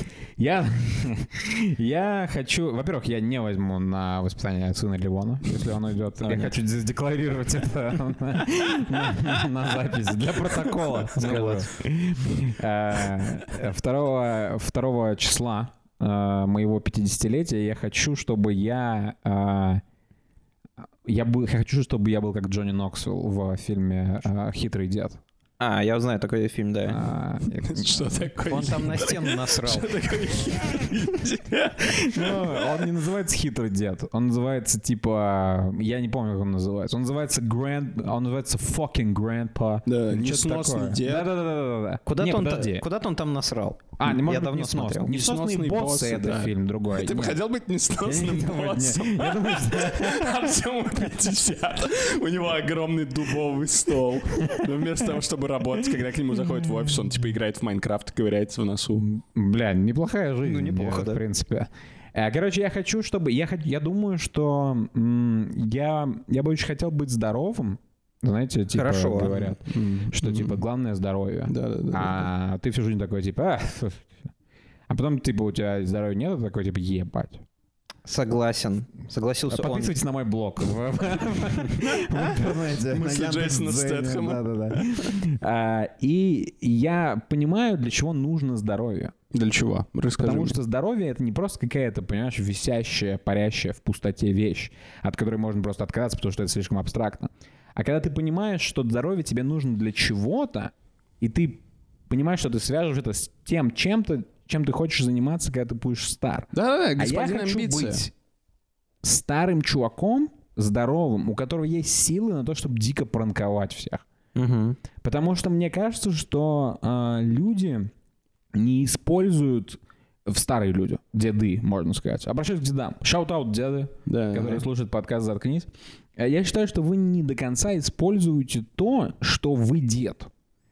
Я, я хочу... Во-первых, я не возьму на воспитание сына Ливона, если он уйдет. Я хочу здесь декларировать это на, на- на записи. Для протокола. скажу. Э, Второго, второго числа э, моего 50-летия я хочу, чтобы я... э, Я, был, я хочу, чтобы я был как Джонни Ноксвилл в фильме э, «Хитрый дед». А, я знаю такой фильм, да. Э, Что А, такое? Он там на стену насрал. Ну, он не называется хитрый дед. Он называется типа... Я не помню, как он называется. Он называется Grand... Он называется fucking grandpa. Да, Или что-то несносный такое. дед. Да-да-да-да. Куда-то он, подожди. куда-то он там насрал. А, не я может быть, давно несносный. смотрел. Несносный Несносный босс — боссы, это да. фильм другой. Ты бы Нет. хотел быть Я не несносным думаю, боссом? нет. Я думаю, что- Артему 50. У него огромный дубовый стол. Но вместо того, чтобы работать, когда к нему заходит в офис, он типа играет в Майнкрафт и ковыряется в носу. Бля, неплохая жизнь. Ну, неплохо, э, да. В принципе. Э, Короче, я хочу, чтобы... Я, хот- я думаю, что м, я, я бы очень хотел быть здоровым. Знаете, типа Хорошо. говорят, что типа главное здоровье. Да-да-да. А ты всю жизнь такой, типа, «А, ф- а потом, типа, у тебя здоровья нет, а ты такой, типа, ебать. Согласен. Согласился он. А Подписывайтесь на мой блог. в- в- Мысли Джейсона Стэтхэма. А, И я понимаю, для чего нужно здоровье. Для чего? Расскажи Потому мне. что здоровье — это не просто какая-то, понимаешь, висящая, парящая в пустоте вещь, от которой можно просто отказаться, потому что это слишком абстрактно. А когда ты понимаешь, что здоровье тебе нужно для чего-то, и ты понимаешь, что ты свяжешь это с тем чем-то, чем ты хочешь заниматься, когда ты будешь стар. Да-да-да, А я господин хочу амбиция. быть старым чуваком, здоровым, у которого есть силы на то, чтобы дико пранковать всех. Мгм. Потому что мне кажется, что э, люди не используют в старые люди, деды, можно сказать. Обращаюсь к дедам. Шаут-аут, деды, Да. которые слушают подкаст «Заткнись». Э, Я считаю, что вы не до конца используете то, что вы дед.